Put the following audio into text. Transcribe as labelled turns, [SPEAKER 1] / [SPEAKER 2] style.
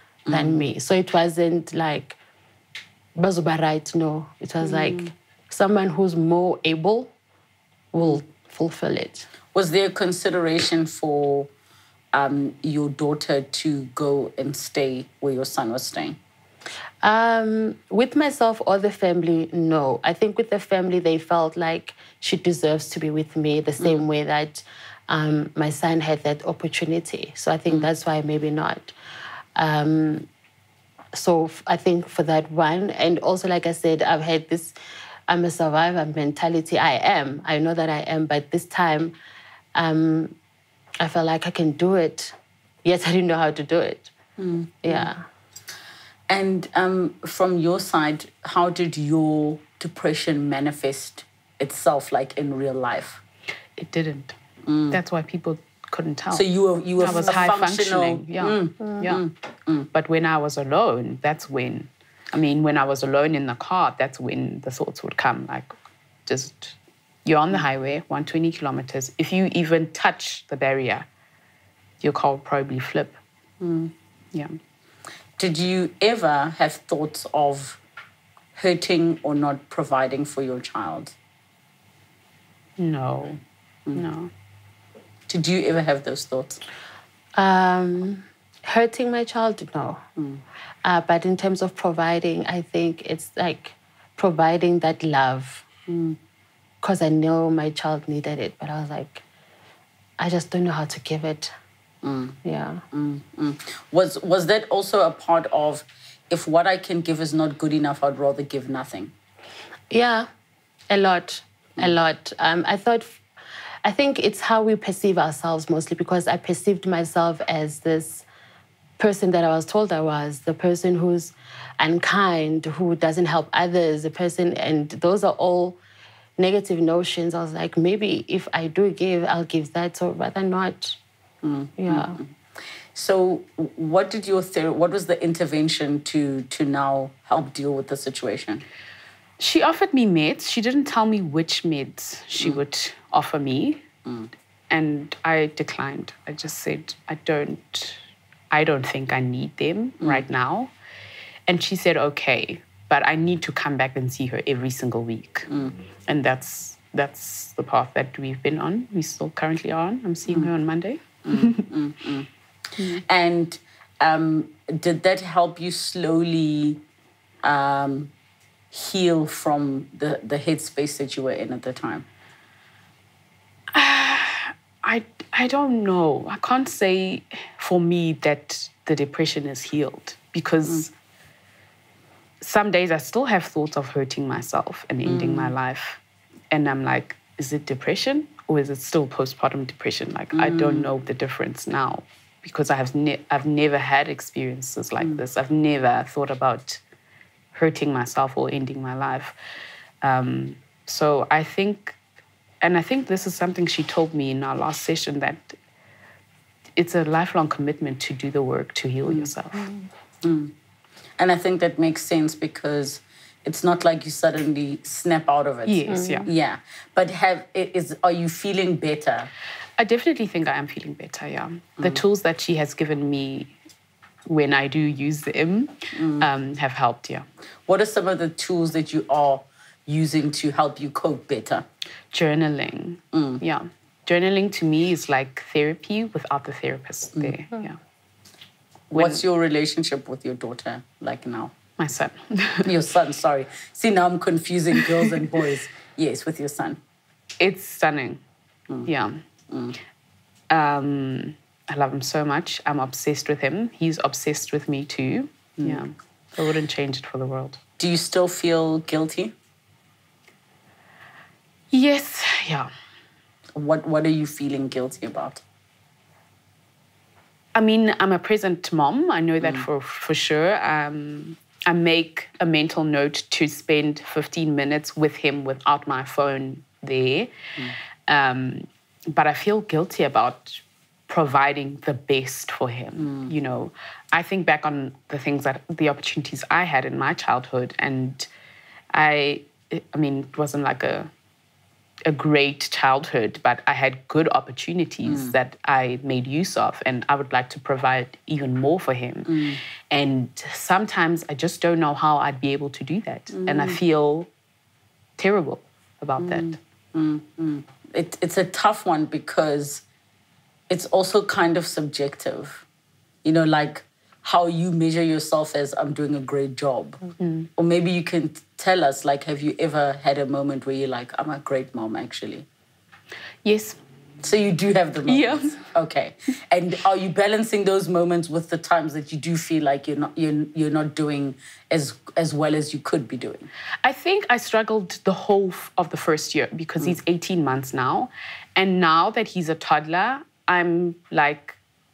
[SPEAKER 1] than mm. me. So it wasn't like, bazuba right, no. It was like someone who's more able will fulfill it.
[SPEAKER 2] was there consideration for um, your daughter to go and stay where your son was staying?
[SPEAKER 1] Um, with myself or the family, no. I think with the family, they felt like she deserves to be with me the same way that um, my son had that opportunity. So I think that's why maybe not. Um, so I think for that one, and also like I said, I've had this I'm a survivor mentality. I am. I know that I am, but this time, um, I felt like I can do it. Yes, I didn't know how to do it. Hmm. Yeah.
[SPEAKER 2] And um, from your side, how did your depression manifest itself, like in real life?
[SPEAKER 3] It didn't. Hmm. That's why people couldn't tell.
[SPEAKER 2] So you were you were
[SPEAKER 3] I was high functioning. Yeah. Hmm. Yeah. But when I was alone, that's when, I mean, when I was alone in the car, that's when the thoughts would come like, just, you're on the highway, 120 kilometers. If you even touch the barrier, your car will probably flip. Yeah.
[SPEAKER 2] Did you ever have thoughts of hurting or not providing for your child?
[SPEAKER 3] No. No.
[SPEAKER 2] Did you ever have those thoughts?
[SPEAKER 1] Um, hurting my child, no. Uh, but in terms of providing, I think it's like providing that love. Because I know my child needed it, but I was like, I just don't know how to give it. Mm. Yeah. Mm, mm.
[SPEAKER 2] Was was that also a part of if what I can give is not good enough, I'd rather give nothing?
[SPEAKER 1] Yeah, a lot, a lot. Um, I thought, I think it's how we perceive ourselves mostly because I perceived myself as this person that I was told I was, the person who's unkind, who doesn't help others, the person, and those are all negative notions. I was like, maybe if I do give, I'll give that, so rather not. Mm-hmm. Yeah. Mm-hmm.
[SPEAKER 2] So, what did your ther- what was the intervention to to now help deal with the situation?
[SPEAKER 3] She offered me meds. She didn't tell me which meds she mm. would offer me. Mm. And I declined. I just said, I don't I don't think I need them mm. right now. And she said, okay, but I need to come back and see her every single week. Mm. Mm. And that's that's the path that we've been on. We still currently are on. I'm seeing mm. her on Monday.
[SPEAKER 2] And um, did that help you slowly um, heal from the the headspace that you were in at the time?
[SPEAKER 3] I I don't know. I can't say for me that the depression is healed because some days I still have thoughts of hurting myself and ending my mm. life. And I'm like, is it depression or is it still postpartum depression? Like I don't mm. know the difference now because I have ne- I've never had experiences like mm. this. I've never thought about hurting myself or ending my life. Um, so I think and I think this is something she told me in our last session that it's a lifelong commitment to do the work to heal yourself.
[SPEAKER 2] And I think that makes sense because it's not like you suddenly snap out of it.
[SPEAKER 3] Yes, yeah. Mm-hmm.
[SPEAKER 2] Yeah. But have is are you feeling better?
[SPEAKER 3] I definitely think I am feeling better, yeah. The mm. tools that she has given me when I do use them mm. um, have helped, yeah.
[SPEAKER 2] What are some of the tools that you are using to help you cope better?
[SPEAKER 3] Journaling, mm. yeah. Journaling to me is like therapy without the therapist there, yeah.
[SPEAKER 2] What's your relationship with your daughter like now?
[SPEAKER 3] My son.
[SPEAKER 2] Your son, sorry. See, now I'm confusing girls and boys. Yes, with your son.
[SPEAKER 3] it's stunning. Mm. Yeah. Mm. Um, I love him so much. I'm obsessed with him. He's obsessed with me too. Mm. Yeah. I wouldn't change it for the world.
[SPEAKER 2] Do you still feel guilty?
[SPEAKER 3] Yes. Yeah.
[SPEAKER 2] What What are you feeling guilty about?
[SPEAKER 3] I mean, I'm a present mom. I know that for for sure. Um, I make a mental note to spend 15 minutes with him without my phone there. Um, but I feel guilty about providing the best for him. You know, I think back on the things that the opportunities I had in my childhood, and I, I mean, it wasn't like a a great childhood, but I had good opportunities mm. that I made use of, and I would like to provide even more for him. Mm. And sometimes I just don't know how I'd be able to do that, and I mm. feel terrible about that.
[SPEAKER 2] It, it's a tough one because it's also kind of subjective. You know, like how you measure yourself as I'm doing a great job. Mm-hmm. Or maybe you can tell us, like, have you ever had a moment where you're like, I'm a great mom, actually?
[SPEAKER 3] Yes.
[SPEAKER 2] So you do have the moments.
[SPEAKER 3] Yeah.
[SPEAKER 2] Okay. And are you balancing those moments with the times that you do feel like you're not you're, you're not doing as as well as you could be doing?
[SPEAKER 3] I think I struggled the whole of the first year because mm. he's 18 months now. And now that he's a toddler, I'm like,